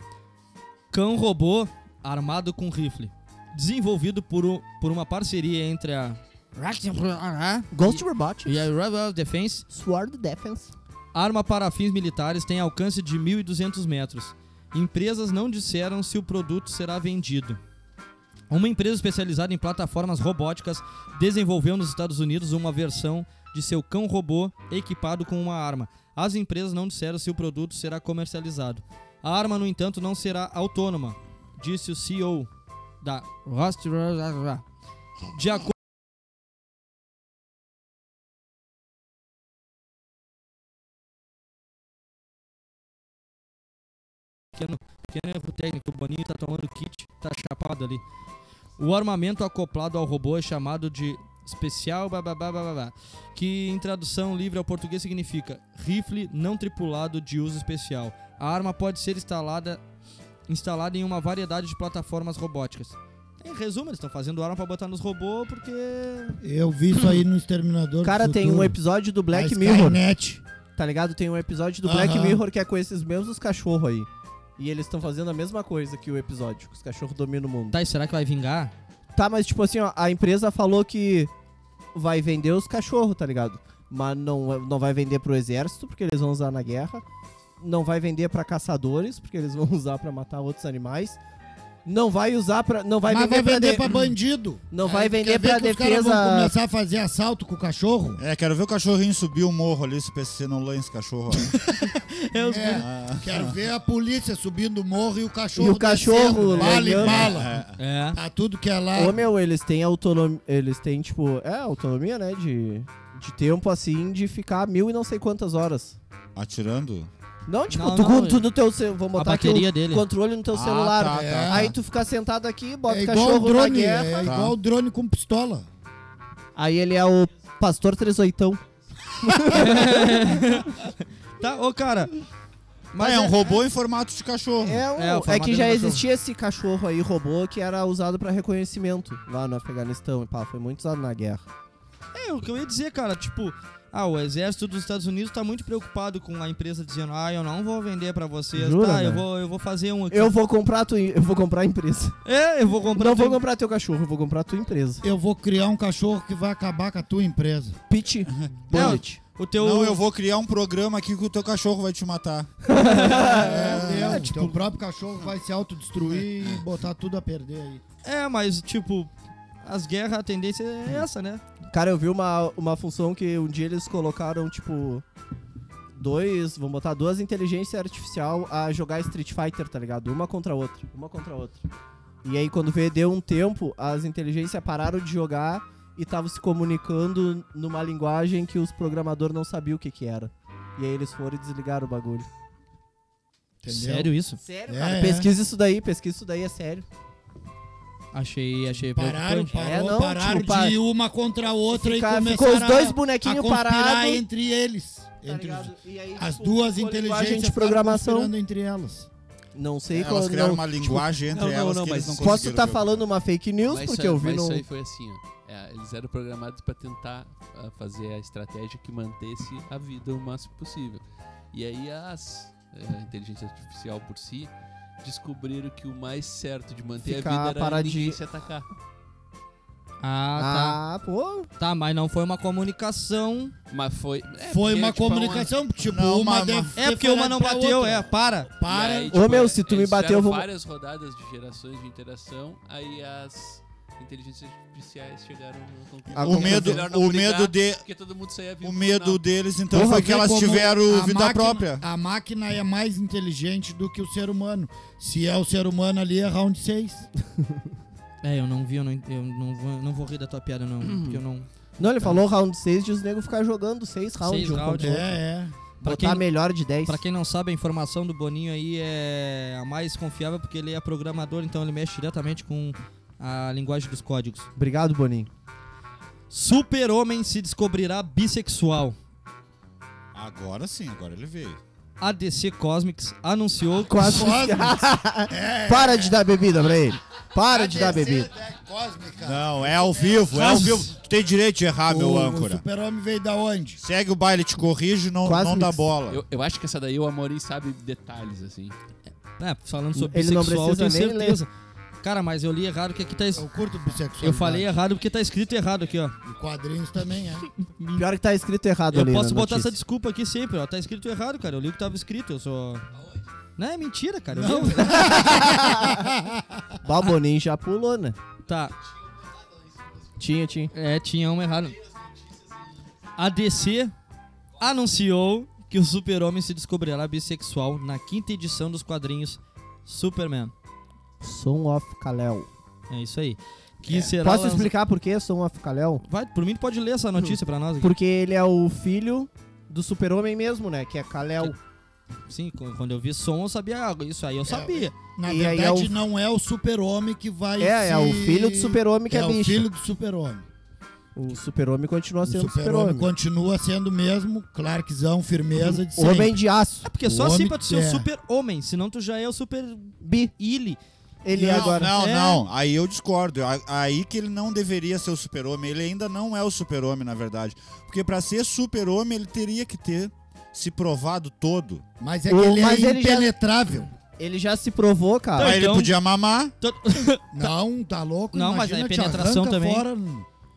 Cão robô armado com rifle. Desenvolvido por, um- por uma parceria entre a. ah, é? Ghost Robot, E a Rival Defense, Sword Defense. arma para fins militares tem alcance de 1.200 metros. Empresas não disseram se o produto será vendido. Uma empresa especializada em plataformas robóticas desenvolveu nos Estados Unidos uma versão de seu cão robô equipado com uma arma. As empresas não disseram se o produto será comercializado. A arma, no entanto, não será autônoma, disse o CEO da Rost. De acordo pequeno erro técnico, né, o Boninho tá tomando kit, tá chapado ali. O armamento acoplado ao robô é chamado de especial bababá, bababá, que em tradução livre ao português significa rifle não tripulado de uso especial. A arma pode ser instalada instalada em uma variedade de plataformas robóticas. Em resumo, eles estão fazendo arma pra botar nos robôs porque Eu vi isso aí no Exterminador Cara, do tem Futuro, né? um episódio do na Black Mirror, Skynet. tá ligado? Tem um episódio do Black Aham. Mirror que é com esses mesmos cachorros aí. E eles estão fazendo a mesma coisa que o episódio, que os cachorros dominam o mundo. tá, e será que vai vingar? Tá, mas tipo assim, ó, a empresa falou que vai vender os cachorros, tá ligado? Mas não, não vai vender pro exército, porque eles vão usar na guerra. Não vai vender pra caçadores, porque eles vão usar pra matar outros animais. Não vai usar pra. Não vai Mas vender, vai vender pra, pra de- bandido. Não Aí vai tu vender quer ver pra que os caras vão defesa. começar a fazer assalto com o cachorro? É, quero ver o cachorrinho subir o morro ali, se o PCC não lança o cachorro. ó. É, Quero ver a polícia subindo o morro e o cachorro E o cachorro descendo, bala e lenhando. bala. É. Tá tudo que é lá. Ô meu, eles têm autonomia. Eles têm, tipo. É, autonomia, né? De, de tempo assim, de ficar mil e não sei quantas horas. Atirando? Não, tipo, Não, tu, não, tu no teu. ce- Vou botar aqui bateria o dele. controle no teu Ah, celular. tá, tá. Aí tu fica sentado aqui, bota É o igual o cachorro na drone, guerra. é igual o drone com pistola. Aí ele é o pastor 38. Tá, ô cara. Mas é, um robô em formato de cachorro. É, um, É, o é, formato que dele já é um existia esse cachorro aí, robô, que era usado pra reconhecimento lá no Afeganistão. E pá, foi muito usado na guerra. É, o que eu ia dizer, cara, tipo, ah, o exército dos Estados Unidos tá muito preocupado com a empresa dizendo, ah, eu não vou vender pra vocês, Jura, tá? né? Eu vou, eu vou fazer um aqui. Eu vou comprar tu, eu vou comprar a empresa. É, eu vou comprar. Não vou tudo. comprar teu cachorro, eu vou comprar tua empresa. Eu vou criar um cachorro que vai acabar com a tua empresa. Pit Bullet. O teu. Não, eu vou criar um programa aqui que o teu cachorro vai te matar. É, meu, tipo- teu próprio cachorro vai se autodestruir e botar tudo a perder aí. É, mas, tipo, as guerras, a tendência é essa, né? Cara, eu vi uma, uma função que um dia eles colocaram, tipo. Dois, vão botar duas inteligências artificial a jogar Street Fighter, tá ligado? Uma contra a outra. Uma contra a outra. E aí, quando vê, deu um tempo, as inteligências pararam de jogar e estavam se comunicando numa linguagem que os programadores não sabiam o que que era. E aí eles foram e desligaram o bagulho. Entendeu? Sério isso? Sério, É, cara? é. Pesquisa isso daí, pesquisa isso daí, é sério. Achei, achei Pararam, preocupante. parou, É, não, pararam tipo, pa- de ir uma contra a outra Fica- e começaram ficou os dois a- bonequinhos a conspirar parados. Tá entre eles. entre os- as tipo, duas inteligências de ficaram programação. conspirando entre elas. Não sei Elas qual criaram não, uma tipo, linguagem entre não, não, elas não, que eles não mas Posso conseguiram estar ver. falando uma fake news Mas porque isso- é, eu vi mas no isso aí foi assim, ó. É, eles eram programados pra tentar ah, fazer a estratégia que mantesse a vida o máximo possível. E aí as eh, inteligência artificial por si descobriram que o mais certo de manter Ficar a vida era paradinho. ninguém se atacar. Ah, Ah, pô, tá. Tá, mas não foi uma comunicação. Mas foi. é, Foi porque, uma tipo, comunicação, tipo, Não, uma, uma- deve É ter porque uma falado não pra bateu, outra. é, para. Para. E aí, Ô, meu, se tu me tipo, eles bater, fizeram eu vou- várias rodadas de gerações de interação, aí as inteligências artificiais chegaram no conclusão. O Agora, medo, melhor não o brigar, medo, de, Porque todo mundo saía vivo o no medo final. deles, então, Porra, foi que vê elas como tiveram a vida máquina- própria. A máquina é mais inteligente do que o ser humano. Se é o ser humano ali, é round 6. É, eu não vi, eu não, eu não, vou, não vou rir da tua piada, não. Uhum. Porque eu não. Não, ele falou round 6 de os negros ficar jogando 6 rounds. Seis um rounds. contra É, o outro. é. Pra Botar quem- melhor de 10. Pra quem não sabe, a informação do Boninho aí é a mais confiável porque ele é programador, então ele mexe diretamente com a linguagem dos códigos. Obrigado, Boninho. Super-homem se descobrirá bissexual. Agora sim, agora ele veio. A DC Cosmics anunciou que Quase. Para de dar bebida pra ele. Para de dar bebida. Cósmica. Não, é ao vivo, é ao vivo. Tu tem direito de errar, É meu o o âncora. super-homem veio da onde? Segue o baile, te corrige, não, Quase não me- dá bola. Eu, eu acho que essa daí o Amorim sabe detalhes, assim. É, falando sobre Ele não bissexual, eu precisa tenho nem ler. certeza. Cara, mas eu li errado que aqui tá. es- Eu curto bissexual. Eu falei errado porque tá escrito errado aqui, ó. E quadrinhos também, é. Pior que tá escrito errado Eu ali. posso na botar essa notícia. desculpa aqui sempre, ó. Tá escrito errado, cara. Eu li o que tava escrito, eu só. Não, é mentira, cara. Eu li- Bah, o Boninho já pulou, né? Tá. Tinha, tinha. É, tinha uma errada. A DC anunciou que o super-homem se descobrirá bissexual na quinta edição dos quadrinhos Superman. Son of Kalel. É isso aí. Que É. será Posso lança- explicar por que Son of Kalel? Vai, por mim tu pode ler essa notícia pra nós aqui. Porque ele é o filho do super-homem mesmo, né? Que é Kalel. Sim, qu- quando eu vi som eu sabia ah, isso É, aí, eu sabia. Na E aí é verdade, o- não é o super-homem que vai É, é o se- filho do super-homem que é, É o bicho. filho do super-homem. O super-homem continua O sendo super-homem super-homem. continua sendo mesmo Clarkzão, firmeza de sempre. Homem de aço. É porque O só assim homem pra tu ser o é. super-homem, senão tu já é o super-ili. Bi. Ele é não, agora. não, É. não. Aí eu discordo. A- Aí que ele não deveria ser o super-homem. Ele ainda não é o super-homem, na verdade. Porque pra ser super-homem, ele teria que ter se provado todo. Mas é O- que ele mas é ele já- Tá. impenetrável. Ele já se provou, cara. Aí então- ele podia mamar. Não, tá louco? Não, mas Imagina, aí te penetração arranca também. Fora.